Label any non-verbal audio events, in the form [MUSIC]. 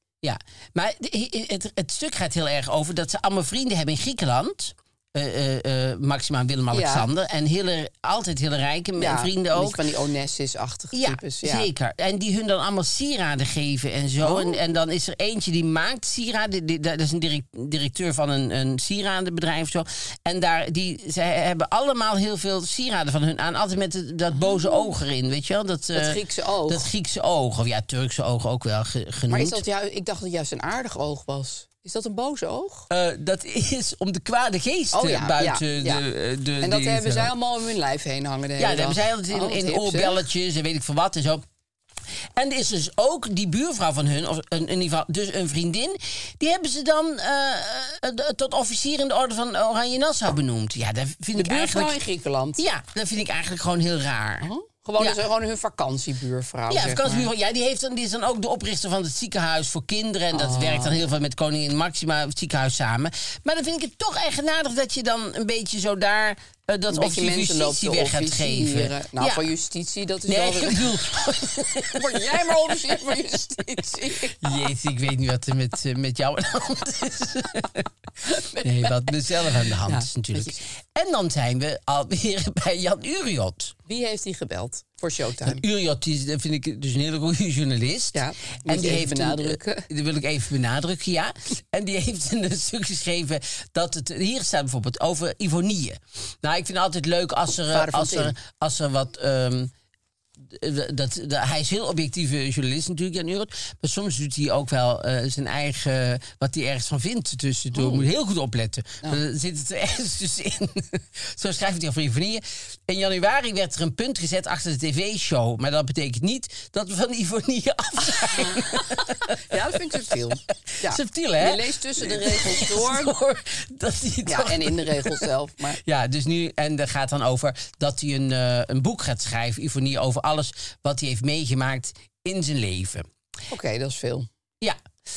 Ja, maar de- het, het stuk gaat heel erg over dat ze allemaal vrienden hebben in Griekenland. Eh, eh, eh, Maxima en Willem-Alexander. En hele, altijd hele rijke m- vrienden die ook. Van die Onessis-achtige Ja, types. Ja, Oh. zeker. En die hun dan allemaal sieraden geven en zo. En, en dan is er eentje die maakt sieraden. Die- Dat is een direct- directeur van een, een sieradenbedrijf of zo. En daar, die, zij hebben allemaal heel veel sieraden van hun aan. Altijd met het- dat boze oog erin, weet je wel? Dat, eh, Oh. Griekse oog. Dat Griekse oog. Of ja, Turkse oog ook wel ge- genoemd. Maar is dat juist, ik dacht dat het juist een aardig oog was. Is dat een boze oog? Eh, dat is om de kwade geesten Oh ja, buiten ja, ja. De, eh, de... en dat die- hebben zij allemaal om hun lijf heen hangen. De hele Ja, dat hebben dag. zij altijd in, Oh, wat in hip, zeg. oorbelletjes en weet ik veel wat en zo. En er is dus ook die buurvrouw van hun, of een, in ieder geval dus een vriendin... die hebben ze dan eh, eh, de- tot officier in de orde van Oranje Nassau benoemd. Ja, dat vind De ik buurvrouw eigenlijk... in Griekenland. Ja, dat vind ik eigenlijk gewoon heel raar. Gewoon, Ja. dus gewoon hun vakantiebuurvrouw. Ja, zeg vakantiebureau. maar. Ja, die, heeft dan, die is dan ook de oprichter van het ziekenhuis voor kinderen. En dat werkt dan heel veel met koningin Maxima, het ziekenhuis samen. Maar dan vind ik het toch eigenaardig dat je dan een beetje zo daar eh, dat of dat je je mensen loopt justitie te weg gaat geven. officieren. Nou, Ja. van justitie, dat is Nee, wel... [LAUGHS] ik bedoel... [LAUGHS] Word jij maar officier van justitie. Jezus, ik weet niet wat er met, eh, met jou aan de hand is. [LAUGHS] Nee, wat mezelf aan de hand Ja, is natuurlijk. En dan zijn we alweer [LAUGHS] bij Jan Uriot. Wie heeft die gebeld voor Showtime? Jan Uriot die is, eh, vind ik dus een hele goede journalist. Ja, moet je die even een, eh, benadrukken. [LAUGHS] dat wil ik even benadrukken, ja. En die heeft een stuk geschreven dat het... Hier staat bijvoorbeeld over Ivonieën. Nou, ik vind het altijd leuk als er, eh, Vader van als Tim. er, als er wat... ehm, dat, dat- hij is heel objectieve journalist natuurlijk, Jan Urot. Maar soms doet hij ook wel eh, zijn eigen... wat hij ergens van vindt tussendoor. Oh. Moet je heel goed opletten. Dan zit het er ergens dus in. [LAUGHS] Zo schrijft hij over Ivonie. In januari werd er een punt gezet achter de tv-show. Maar dat betekent niet dat we van Ivonie [LAUGHS] af zijn. Ja, dat vind ik subtiel. Ja. Subtiel, hè? Je leest tussen de regels [LAUGHS] door. Door dat hij Ja, toch- en in de regels zelf. Maar Ja, dus nu, en dat gaat dan over dat hij een, eh, een boek gaat schrijven, Ivonie, over alles wat hij heeft meegemaakt in zijn leven. oké, dat is veel. Ja.